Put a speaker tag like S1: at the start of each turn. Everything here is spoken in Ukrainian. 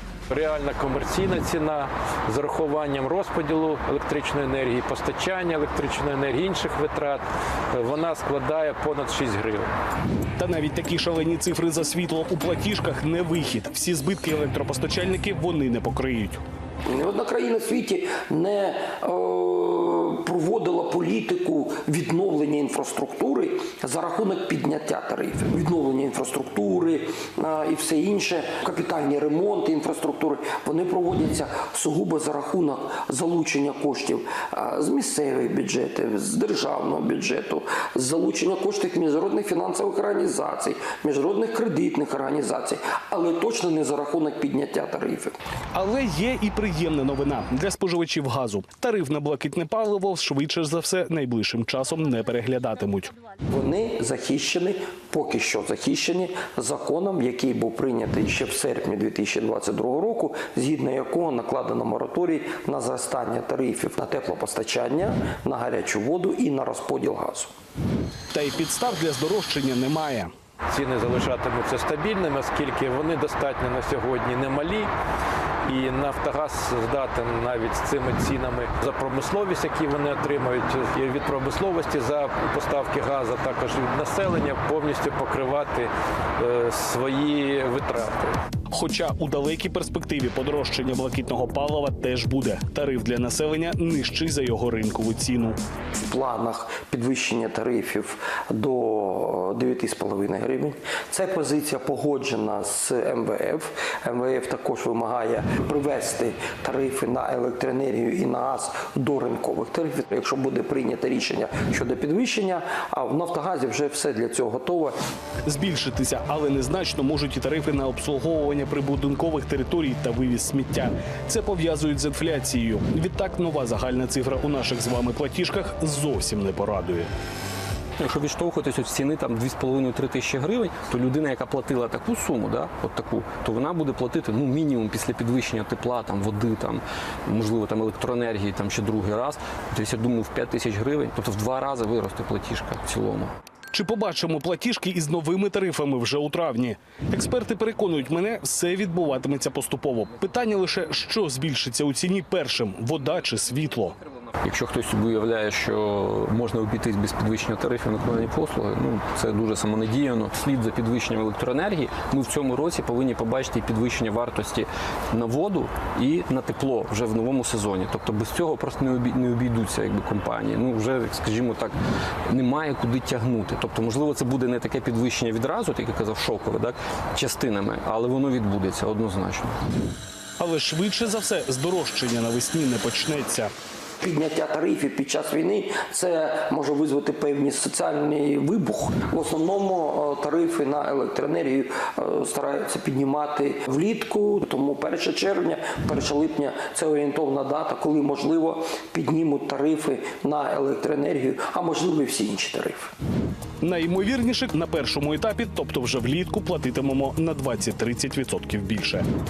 S1: Реальна комерційна ціна з урахуванням розподілу електричної енергії, постачання електричної енергії, інших витрат, е, вона складає понад 6 гривень.
S2: Та навіть такі шалені цифри за світло у платіжках не вихід. Всі збитки електропостачальники вони не покриють.
S3: Ні одна країна в світі не е, проводила політику відновлення інфраструктури за рахунок підняття тарифів. Відновлення інфраструктури і все інше, капітальні ремонти інфраструктури, вони проводяться сугубо за рахунок залучення коштів з місцевих бюджетів, з державного бюджету, з залучення коштів міжнародних фінансових організацій, міжнародних кредитних організацій, але точно не за рахунок підняття тарифів.
S2: Але є і приємна новина для споживачів газу. Тариф на блакитне паливо швидше за все найближчим часом не переглядатимуть.
S3: Вони захищені, поки що захищені законом, який був прийнятий ще в серпні 2022 року, згідно якого накладено мораторій на зростання тарифів на теплопостачання, на гарячу воду і на розподіл газу.
S2: Та й підстав для здорожчання немає.
S1: Ціни залишатимуться стабільними, оскільки вони достатньо на сьогодні немалі. І Нафтогаз здатен навіть з цими цінами за промисловість, які вони отримають і від промисловості за поставки газу, також від населення повністю покривати е, свої витрати.
S2: Хоча у далекій перспективі подорожчання блакитного палива теж буде. Тариф для населення нижчий за його ринкову ціну.
S3: В планах підвищення тарифів до 9,5 гривень. Ця позиція погоджена з МВФ. МВФ також вимагає привести тарифи на електроенергію і на газ до ринкових тарифів. Якщо буде прийнято рішення щодо підвищення, а в Нафтогазі вже все для цього готове.
S2: Збільшитися, але незначно можуть і тарифи на обслуговування прибудинкових територій та вивіз сміття. Це пов'язують з інфляцією. Відтак нова загальна цифра у наших з вами платіжках зовсім не порадує.
S4: Якщо відштовхуватись від ціни там 2,5-3 тисячі гривень, то людина, яка платила таку суму, да, от таку, то вона буде платити ну мінімум після підвищення тепла, там води, там можливо там електроенергії, там ще другий раз. Тобто, я думаю, в 5 тисяч гривень, тобто в два рази виросте платіжка в цілому.
S2: Чи побачимо платіжки із новими тарифами вже у травні? Експерти переконують мене, все відбуватиметься поступово. Питання лише що збільшиться у ціні першим вода чи світло.
S4: Якщо хтось уявляє, що можна обійтись без підвищення тарифів на комунальні послуги, ну це дуже самонадіяно. Слід за підвищенням електроенергії. Ми в цьому році повинні побачити підвищення вартості на воду і на тепло вже в новому сезоні. Тобто без цього просто не обійдуться якби компанії. Ну вже скажімо так, немає куди тягнути. Тобто, можливо, це буде не таке підвищення відразу, як я казав, шокове, так частинами, але воно відбудеться однозначно.
S2: Але швидше за все здорожчання навесні не почнеться.
S3: Підняття тарифів під час війни це може визвати певний соціальний вибух. В основному е, тарифи на електроенергію е, стараються піднімати влітку, тому 1 червня, 1 липня це орієнтовна дата, коли можливо піднімуть тарифи на електроенергію, а можливо і всі інші тарифи.
S2: Найімовірніше на першому етапі, тобто вже влітку, платитимемо на 20-30% більше.